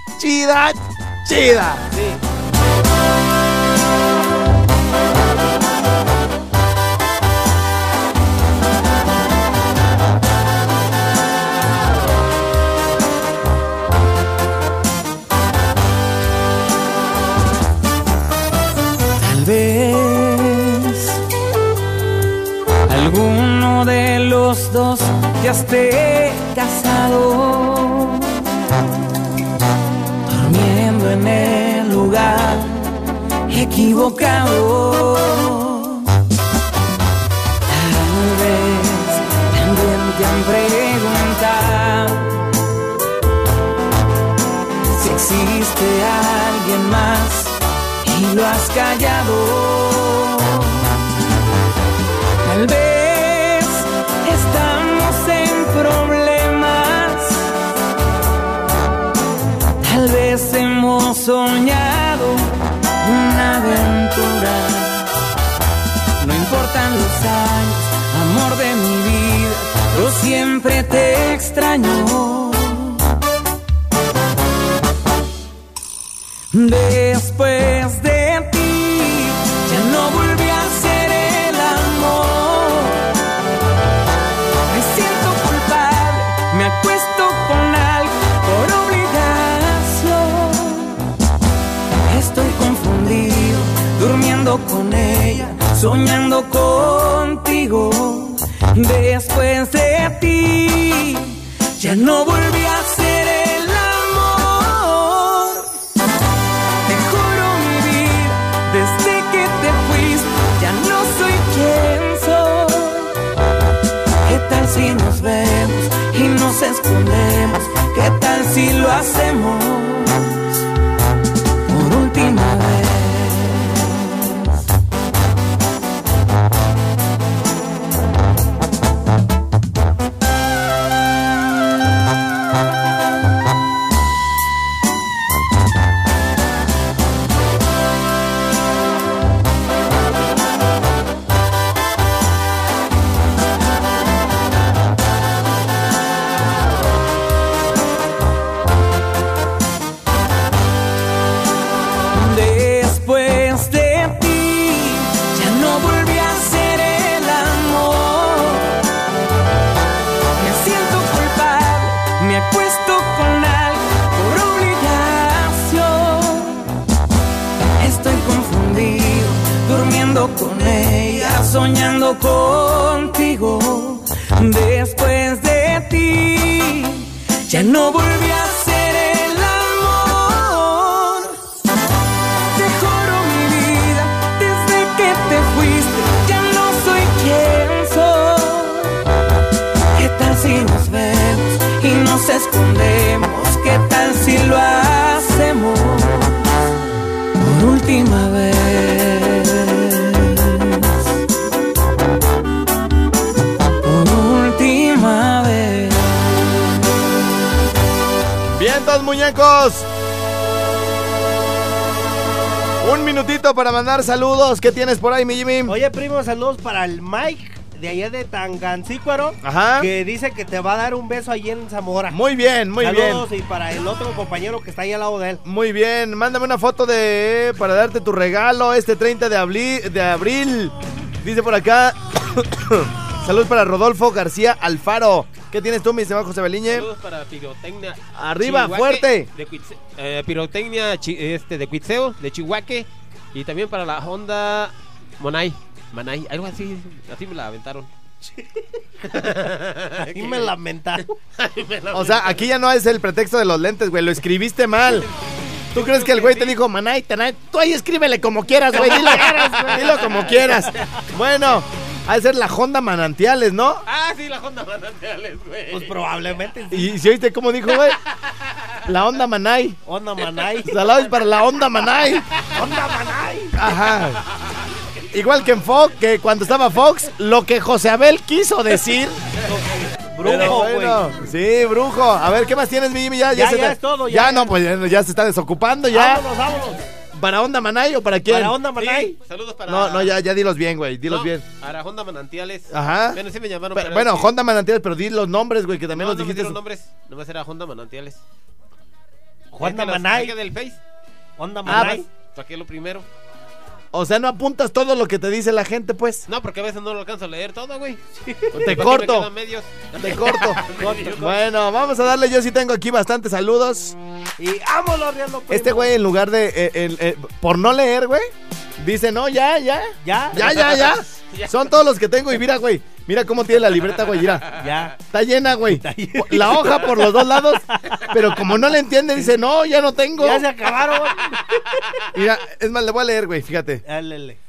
chida, chida. Tal vez alguno de los dos ya esté casado, durmiendo en el lugar equivocado. Tal vez también te han preguntado si existe alguien más y lo has callado. Tal vez estamos en problemas. Tal vez hemos soñado una aventura. No importan los años, amor de mi vida, yo siempre te extraño. Después de ti ya no volví a ser el amor. Me siento Estoy confundido, durmiendo con ella, soñando contigo. Después de ti, ya no volví a ser el amor. Te juro mi vida, desde que te fuiste, ya no soy quien soy. ¿Qué tal si nos vemos y nos escondemos? ¿Qué tal si lo hacemos? Por última vez. Después de ti, ya no volví a ser el amor. Me siento culpable, me acuesto con algo por obligación. Estoy confundido, durmiendo con ella, soñando contigo. Después de ti, ya no volví a ser el amor. Te juro mi vida, desde que te fuiste, ya no soy quien soy. ¿Qué tal si nos vemos y nos escondemos? ¿Qué tal si lo hacemos por última vez? Por última vez. ¡Vientos, muñecos! Un minutito para mandar saludos. ¿Qué tienes por ahí, mi Jimmy? Oye, primo, saludos para el Mike de allá de Tangancícuaro. Ajá. Que dice que te va a dar un beso allí en Zamora. Muy bien, muy bien. Saludos y para el otro compañero que está ahí al lado de él. Muy bien, mándame una foto de para darte tu regalo este 30 de, abli- de abril. Dice por acá. Salud para Rodolfo García Alfaro. ¿Qué tienes tú, mi estimado José Beliñe? Saludos para Pirotecnia. Arriba, Chihuaque, fuerte. de Cuitze- eh, pirotecnia Chi- este, de Cuitseo, de Chihuahua. Y también para la Honda Monay. Manay, algo así. Así me la aventaron. Así me lamentaron. O sea, aquí ya no es el pretexto de los lentes, güey. Lo escribiste mal. ¿Tú crees que el güey te dijo, Manay, Tanay? Tú ahí escríbele como quieras, güey. Dilo, dilo como quieras. Bueno, ha de ser la Honda Manantiales, ¿no? Ah, sí, la Honda Manantiales, güey. Pues probablemente. Y si oíste cómo dijo, güey. La onda Manay. Onda Manay. Saludos para la onda Manay. Onda Manay. Ajá. Igual que en Fox, que cuando estaba Fox, lo que José Abel quiso decir. Pero Brujo, güey. bueno, Sí, brujo. A ver, ¿qué más tienes, mi Jimmy? Ya, Ya, se ya te- es todo, Ya, ya. no, pues ya, ya se está desocupando ya. Vámonos, vámonos. ¿Para onda Manay o para quién? Para onda Manay. Sí, saludos para. No, no, ya, ya dilos bien, güey. Dilos No, bien. Para Honda Manantiales. Ajá. Bueno, sí me llamaron. Pe- pero bueno, es que- Honda Manantiales, pero di los nombres, güey, que también No, los no me dijiste. dieron nombres. Nomás era Honda Manantiales. Honda pues. Es que los Manay. saqué del Face. Onda Ah, Manay. Saqué lo primero. O sea, no apuntas todo lo que te dice la gente, pues. No, porque a veces no lo alcanzo a leer todo, güey. Te Aquí corto. me quedan medios. Te corto. Medios. Bueno, vamos a darle. Yo sí tengo aquí bastantes saludos. Y vámonos, Riendo. Este güey, en lugar de. eh, el- eh, por no leer, güey, dice: No, ya, ya. Ya. Ya, ya, ya. Son todos los que tengo. Y mira, güey. Mira cómo tiene la libreta, güey. Mira. Ya. Está llena, güey. La hoja por los dos lados. Pero como no le entiende, dice: No, ya no tengo. Ya se acabaron. Mira, es más, le voy a leer, güey. Fíjate. Dale.